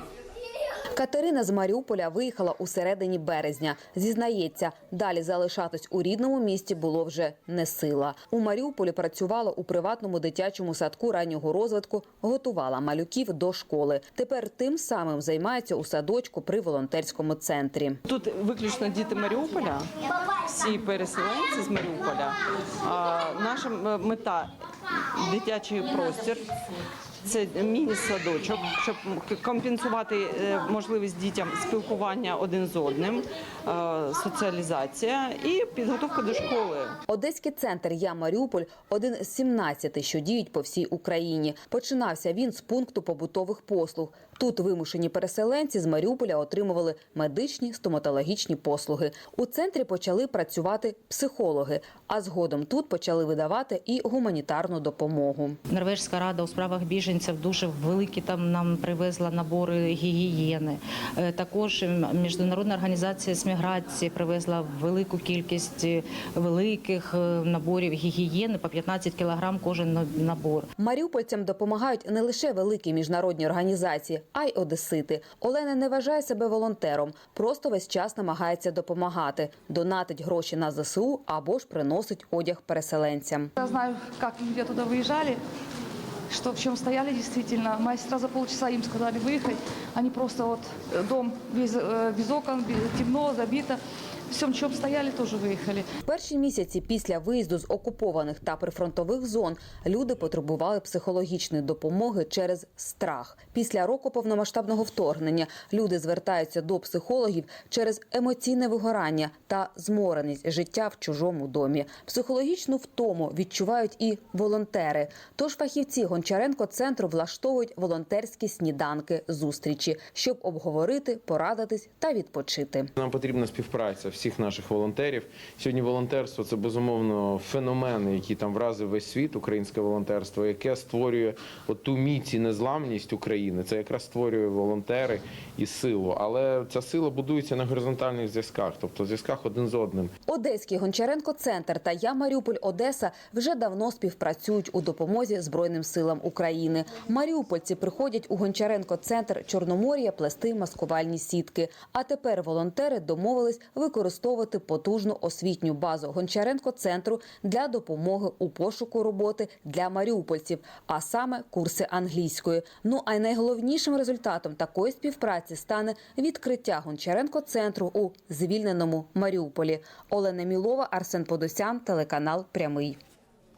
Катерина з Маріуполя виїхала у середині березня. Зізнається, далі залишатись у рідному місті було вже не сила. У Маріуполі працювала у приватному дитячому садку раннього розвитку, готувала малюків до школи. Тепер тим самим займається у садочку при волонтерському центрі. Тут виключно діти Маріуполя, всі переселенці з Маріуполя. А наша мета дитячий простір. Це міні-садочок, щоб компенсувати е, можливість дітям спілкування один з одним, е, соціалізація і підготовка до школи. Одеський центр Я Маріуполь один з 17, що діють по всій Україні. Починався він з пункту побутових послуг. Тут вимушені переселенці з Маріуполя отримували медичні стоматологічні послуги. У центрі почали працювати психологи, а згодом тут почали видавати і гуманітарну допомогу. Норвежська рада у справах біженців дуже великі там нам привезла набори гігієни. Е, Також міжнародна організація з міграції привезла велику кількість е, великих е, наборів гігієни по 15 кілограм кожен набор. Маріупольцям допомагають не лише великі міжнародні організації, а й одесити. Олена не вважає себе волонтером, просто весь час намагається допомагати, донатить гроші на ЗСУ або ж приносить одяг переселенцям. Я знаю, як люди туди виїжджали, Що в чому стояли действительно. Моя сестра за полчаса їм сказали виїхати, Они просто от э, дом без, э, без окон, без, темно, забито. Всем, чем стояли, тоже выехали. Перші місяці після виїзду з окупованих та прифронтових зон люди потребували психологічної допомоги через страх. Після року повномасштабного вторгнення люди звертаються до психологів через емоційне вигорання та змореність життя в чужому домі. Психологічну втому відчувають і волонтери. Тож фахівці Гончаренко центру влаштовують волонтерські сніданки зустрічі, щоб обговорити, порадитись та відпочити. Нам потрібна співпраця всіх наших волонтерів. Сьогодні волонтерство це безумовно феномен, який там вразив весь світ, українське волонтерство, яке створює от ту міць і незламність України. Це якраз створює волонтери і силу. Але ця сила будується на горизонтальних зв'язках, тобто зв'язках один з одним. Одеський Гончаренко центр та Я Маріуполь Одеса вже давно співпрацюють у допомозі Збройним силам України. Маріупольці приходять у Гончаренко центр Чорномор'я плести маскувальні сітки. А тепер волонтери домовились використовувати потужну освітню базу Гончаренко центру для допомоги у пошуку роботи для маріупольців, а саме курси англійської. Ну а найголовнішим результатом такої співпраці стане відкриття Гончаренко центру у звільненому Маріуполі. Олена Мілова, Арсен Подосян, телеканал Прямий.